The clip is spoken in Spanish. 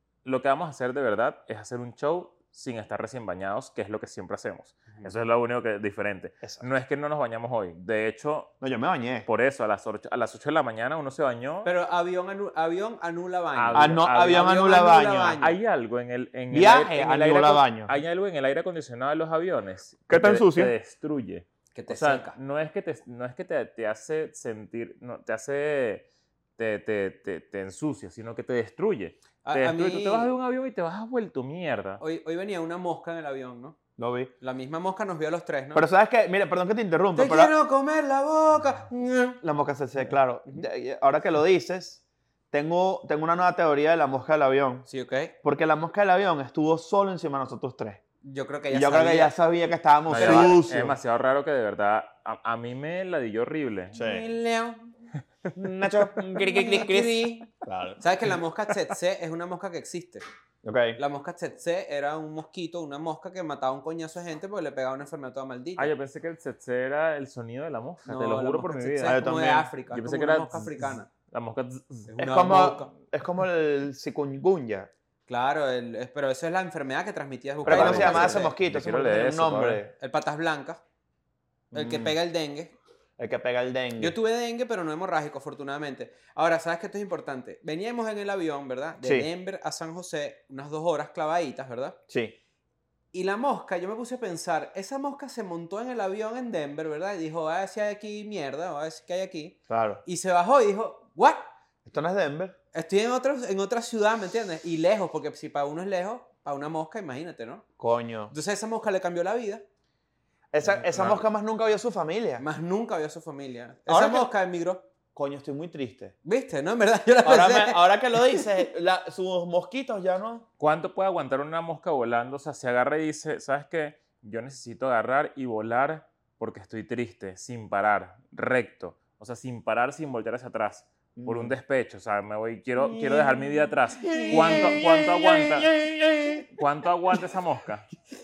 lo que vamos a hacer de verdad es hacer un show sin estar recién bañados, que es lo que siempre hacemos. Eso es lo único que diferente. Exacto. No es que no nos bañamos hoy. De hecho, No, yo me bañé. por eso, a las 8, a las 8 de la mañana uno se bañó. Pero avión, anu- avión anula baño. Ah, Ah, no, había- había había anula Manu baño. Labaño. hay algo en el, en el Viaje, aire- en el anula acon- baño. Hay algo en el aire acondicionado de los aviones. ¿Qué que tan te- sucio? Te destruye. Que te O sea, seca. no es que te, no es que te, te hace sentir, no, te hace, te, te, te, te ensucia, sino que te destruye. A, te a destruye. Tú mí, te vas de un avión y te vas vuelto mierda. hoy, hoy venía una mosca en el avión, ¿no? Lo vi. La misma mosca nos vio a los tres, ¿no? Pero sabes que, mira, perdón que te interrumpa, te pero quiero comer la boca. la mosca se se- claro. Ya- ya- Ahora que lo dices, tengo, tengo una nueva teoría de la mosca del avión. Sí, ok. Porque la mosca del avión estuvo solo encima de nosotros tres. Yo creo que Y ya yo creo que sabía. ya sabía que estábamos No, ya va, es sucios. demasiado raro que de verdad, a, a mí me la dio horrible. Mi león, Nacho, cri, cri, cri, cri. cri. ¿Sabes que la mosca tsetse es una mosca que existe? Ok. La mosca tsetse era un mosquito, una mosca que mataba un coñazo de gente porque le pegaba una enfermedad toda maldita. Ah, yo pensé que el tsetse era el sonido de la mosca, te lo la juro por mosca mi Ah, yo vida. tsetse Es como de también. África, Yo es pensé como que una era mosca zzz, africana. La mosca... Es, zzz. Es una mosca. como, es como el chikungunya. Claro, el- es- pero esa es la enfermedad que transmitía el Pero Claro, ¿cómo se yo llamaba sé. ese mosquito? Yo Ese quiero mosquito leer tiene un eso, nombre. El patas blancas, el que Mm, pega el dengue. El que pega el dengue. Yo tuve dengue, pero no hemorrágico, afortunadamente. Ahora, ¿sabes que esto es importante? Veníamos en el avión, ¿verdad? De Sí. Denver a San José, unas dos horas clavaditas, ¿verdad? Sí. Y la mosca, yo me puse a pensar, esa mosca se montó en el avión en Denver, ¿verdad? Y dijo, a ver si hay aquí mierda, a ver si qué hay aquí. Claro. Y se bajó y dijo, ¿what? Esto no es Denver. Estoy en, otro, en otra ciudad, ¿me entiendes? Y lejos, porque si para uno es lejos, para una mosca, imagínate, ¿no? Coño. Entonces esa mosca le cambió la vida, Esa, Coño, esa claro. mosca más nunca vio a su familia. más nunca vio a su familia. Esa Ahora que- mosca emigró, Coño, estoy muy triste. ¿viste? No, en verdad, yo la Ahora, pensé. me- ahora que lo dices, la- sus mosquitos ya no. ¿Cuánto puede aguantar una mosca volando? O sea, se agarra y dice, ¿sabes qué? Yo necesito agarrar y volar porque estoy triste, sin parar, recto. O sea, sin parar, sin voltear hacia atrás, por Mm. Mm. un despecho. O sea, me voy, quiero, quiero dejar mi vida atrás. ¿Cuánto, cuánto aguanta? ¿Cuánto aguanta esa mosca?